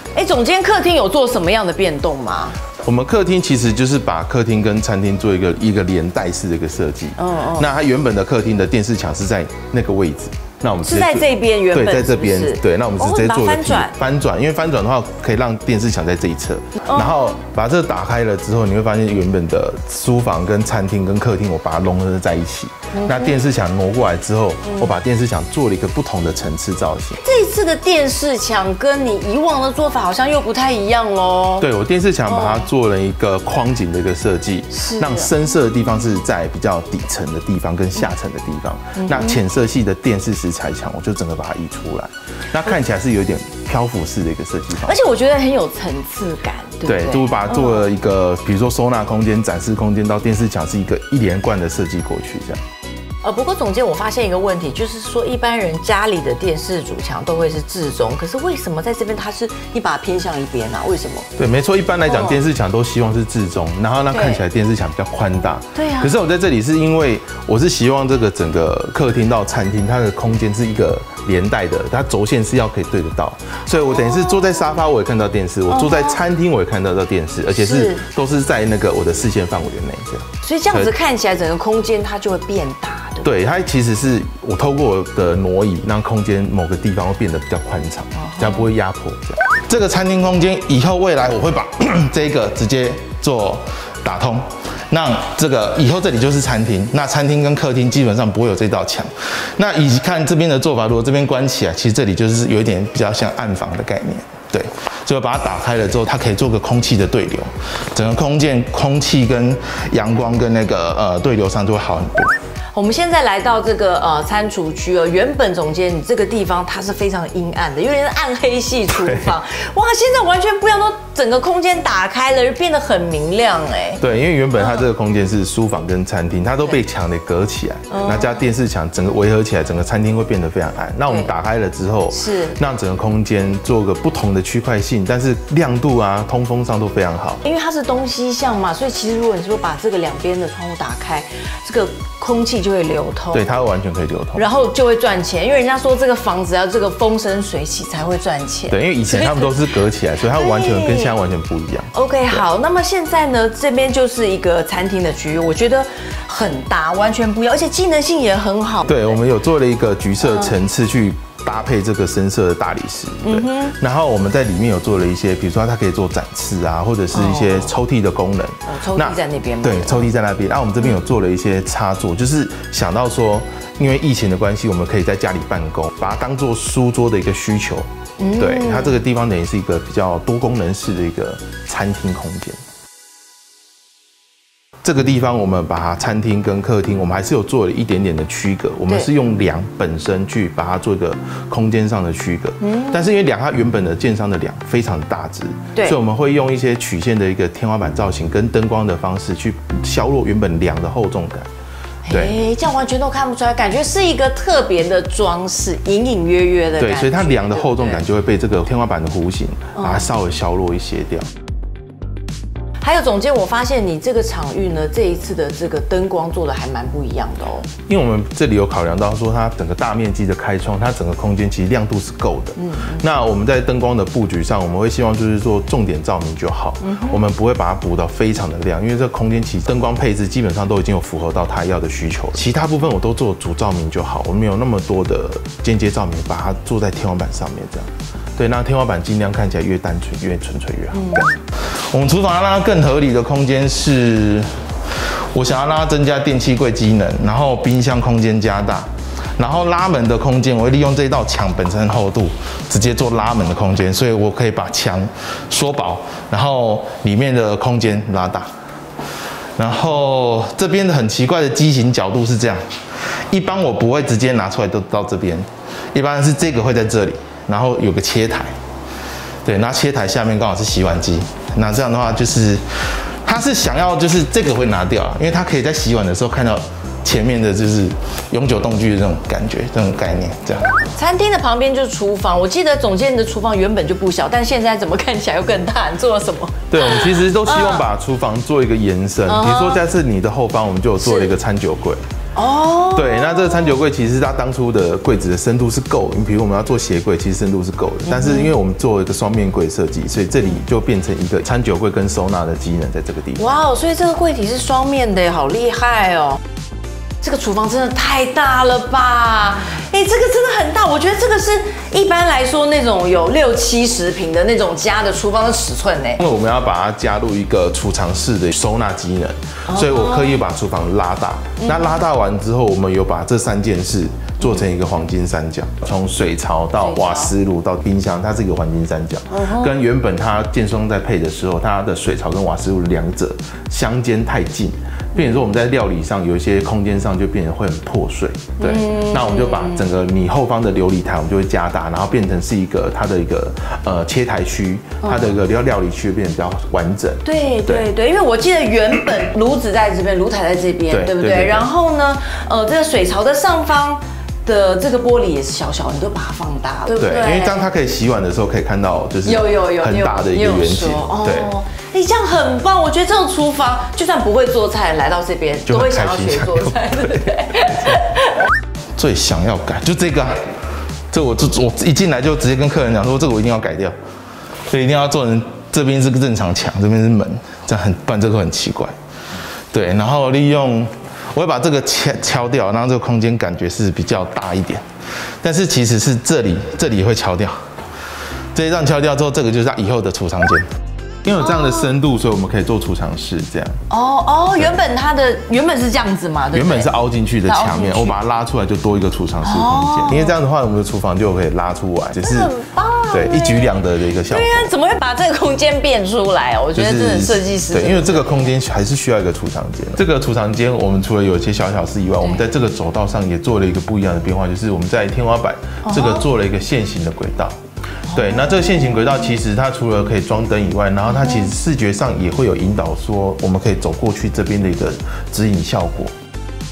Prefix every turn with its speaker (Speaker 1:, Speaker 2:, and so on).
Speaker 1: 哎，总监，客厅有做什么样的变动吗？
Speaker 2: 我们客厅其实就是把客厅跟餐厅做一个一个连带式的一个设计。哦哦。那它原本的客厅的电视墙是在那个位置，那我们
Speaker 1: 是在这边原
Speaker 2: 对，
Speaker 1: 本
Speaker 2: 在这边
Speaker 1: 是是
Speaker 2: 对，那我们直
Speaker 1: 哦
Speaker 2: 接做个
Speaker 1: 把它翻转
Speaker 2: 梯翻转，因为翻转的话可以让电视墙在这一侧，
Speaker 1: 哦
Speaker 2: 然后把这个打开了之后，你会发现原本的书房跟餐厅跟客厅，我把它融合在一起。
Speaker 1: 嗯
Speaker 2: 那电视墙挪过来之后，我把电视墙做了一个不同的层次造型。
Speaker 1: 这一次的电视墙跟你以往的做法好像又不太一样喽。
Speaker 2: 对我电视墙把它做了一个框景的一个设计，让深色的地方是在比较底层的地方跟下层的地方，
Speaker 1: 嗯
Speaker 2: 那浅色系的电视石材墙，我就整个把它移出来，那看起来是有点漂浮式的一个设计方
Speaker 1: 而。且我觉得很有层次感，对？
Speaker 2: 就把它做了一个，比如说收纳空间、展示空间到电视墙是一个一连贯的设计过去，这样。
Speaker 1: 呃，不过总监，我发现一个问题，就是说一般人家里的电视主墙都会是至中，可是为什么在这边它是一把它偏向一边啊？为什么？
Speaker 2: 对，没错，一般来
Speaker 1: 哦
Speaker 2: 讲，电视墙都希望是至中，然后
Speaker 1: 那
Speaker 2: 看起来电视墙比较宽大。
Speaker 1: 对啊
Speaker 2: 可是我在这里是因为我是希望这个整个客厅到餐厅，它的空间是一个连带的，它轴线是要可以对得到，所以我等于是坐在沙发我也看到电视，我坐在餐厅我也看得到电视，而且
Speaker 1: 是
Speaker 2: 是都是在那个我的视线范围内这样。
Speaker 1: 所以这样子看起来整个空间它就会变大，对
Speaker 2: 它其实是我透过我的挪移，让空间某个地方会变得比较宽敞，这样不会压迫。这样，这个餐厅空间以后未来我会把 这个直接做打通，那这个以后这里就是餐厅，那餐厅跟客厅基本上不会有这道墙。那以及看这边的做法，如果这边关起来，其实这里就是有一点比较像暗房的概念。对，所以把它打开了之后，它可以做个空气的对流，整个空间空气跟阳光跟那个呃对流上就会好很多。
Speaker 1: 我们现在来到这个呃餐厨区哦，原本总监你这个地方它是非常阴暗的，有点是暗黑系厨房。哇，现在完全不一样，都整个空间打开了，变得很明亮哎。
Speaker 2: 对，因为原本它这个空间是书房跟餐厅，它都被墙给隔起来，那加电视墙整个围合起来，整个餐厅会变得非常暗。那我们打开了之后，
Speaker 1: 是
Speaker 2: 让整个空间做个不同的区块性，但是亮度啊、通风上都非常好。
Speaker 1: 因为它是东西向嘛，所以其实如果你说把这个两边的窗户打开，这个空气就会流通。
Speaker 2: 对，。它完全可以流通。
Speaker 1: 然后就会赚钱，因为人家说这个房子要这个风生水起才会赚钱。
Speaker 2: 对，因为以前他们都是隔起来，所以它完全跟现在完全不一样。
Speaker 1: OK，好，那么现在呢，这边就是一个餐厅的区域，我觉得很大，完全不一样，而且机能性也很好。
Speaker 2: 对，我们有做了一个橘色层次去搭配这个深色的大理石，对。然后我们在里面有做了一些，比如说它可以做展示啊，或者是一些抽屉的功能。
Speaker 1: 哦抽屉在那边吗
Speaker 2: 对，抽屉在那边。然后我们这边有做了一些插座，就是想到说，因为疫情的关系，我们可以在家里办公，把它当做书桌的一个需求。对，它这个地方等于是一个比较多功能式的一个餐厅空间。这个地方我们把它餐厅跟客厅，我们还是有做了一点点的区隔。我们是用梁本身去把它做一个空间上的区隔。嗯但是因为梁它原本的建商的梁非常大只，
Speaker 1: 对
Speaker 2: 所以我们会用一些曲线的一个天花板造型跟灯光的方式去削弱原本梁的厚重感。对
Speaker 1: 哎，这样完全都看不出来，感觉是一个特别的装饰，隐隐约约的感
Speaker 2: 对，所以它梁的厚重感就会被这个天花板的弧形把它稍微削弱一些掉。
Speaker 1: 还有总监，我发现你这个场域呢，这一次的这个灯光做的还蛮不一样的哦。
Speaker 2: 因为我们这里有考量到说，它整个大面积的开窗，它整个空间其实亮度是够的。嗯，那我们在灯光的布局上，我们会希望就是做重点照明就好，嗯我们不会把它补到非常的亮，因为这个空间其实灯光配置基本上都已经有符合到他要的需求，其他部分我都做主照明就好，我没有那么多的间接照明，把它做在天花板上面这样。对，那天花板尽量看起来越单纯、越纯粹越好。我们厨房要让它更合理的空间是，我想要让它增加电器柜机能，然后冰箱空间加大，然后拉门的空间，我会利用这道墙本身厚度，直接做拉门的空间，所以我可以把墙缩薄，然后里面的空间拉大。然后这边的很奇怪的机型角度是这样，一般我不会直接拿出来都到这边，一般是这个会在这里，然后有个切台，对，那切台下面刚好是洗碗机，那这样的话就是，他是想要就是这个会拿掉啊，因为他可以在洗碗的时候看到前面的就是永久动具的这种感觉，这种概念，这样。
Speaker 1: 餐厅的旁边就是厨房，我记得总监的厨房原本就不小，但现在怎么看起来又更大？你做了什么？
Speaker 2: 对，我们其实都希望把厨房做一个延伸，
Speaker 1: 嗯
Speaker 2: 比如说在这你的后方，我们就有做了一个餐酒柜。
Speaker 1: 哦，
Speaker 2: 对，那这个餐酒柜其实它当初的柜子的深度是够，你比如我们要做鞋柜，其实深度是够的。但是因为我们做一个双面柜设计，所以这里就变成一个餐酒柜跟收纳的机能在这个地方。
Speaker 1: 哇哦，所以这个柜体是双面的，好厉害哦！这个厨房真的太大了吧？哎，这个真的很大，我觉得这个是一般来说那种有六七十平的那种家的厨房的尺寸呢。
Speaker 2: 因为我们要把它加入一个储藏室的收纳机能，所以我刻意把厨房拉大。那拉大完之后，我们有把这三件事做成一个黄金三角，从水槽到瓦斯炉到冰箱，它是一个黄金三角，跟原本它建双在配的时候，它的水槽跟瓦斯炉两者相间太近。变成说我们在料理上有一些空间上就变得会很破碎，对，那我们就把整个你后方的琉璃台我们就会加大，然后变成是一个它的一个呃切台区，它的一个料料理区变得比较完整。
Speaker 1: 对对对，因为我记得原本炉子在这边，炉台在这边，对不对？然后呢，呃，这个水槽的上方的这个玻璃也是小小，你就把它放大了，对不对？
Speaker 2: 因为当它可以洗碗的时候，可以看到就是有有有很大的一个圆形，对。
Speaker 1: 哎，这样很棒！我觉得这种厨房，就算不会做菜，来到这边都会想要学做菜，对不对？
Speaker 2: 最想要改就这个，这我这我一进来就直接跟客人讲说，这个我一定要改掉，所以一定要做成这边是个正常墙，这边是门，这样很不然这个很奇怪。对，然后利用我会把这个敲敲掉，让这个空间感觉是比较大一点，但是其实是这里这里会敲掉，这一段敲掉之后，这个就是以后的储藏间。因为有这样的深度，所以我们可以做储藏室这样。哦
Speaker 1: 哦，原本它的原本是这样子嘛，
Speaker 2: 原本是凹进去的墙面，我把它拉出来就多一个储藏室空间。因为这样的话，我们的厨房就可以拉出来，
Speaker 1: 只是很棒，
Speaker 2: 对，一举两得的一个效果。
Speaker 1: 怎么会把这个空间变出来？我觉得这是设计师。
Speaker 2: 对，因为这个空间还是需要一个储藏间。这个储藏间，我们除了有一些小小事以外，我们在这个走道上也做了一个不一样的变化，就是我们在天花板这个做了一个线形的轨道。对，那这个线形轨道其实它除了可以装灯以外，然后它其实视觉上也会有引导，说我们可以走过去这边的一个指引效果。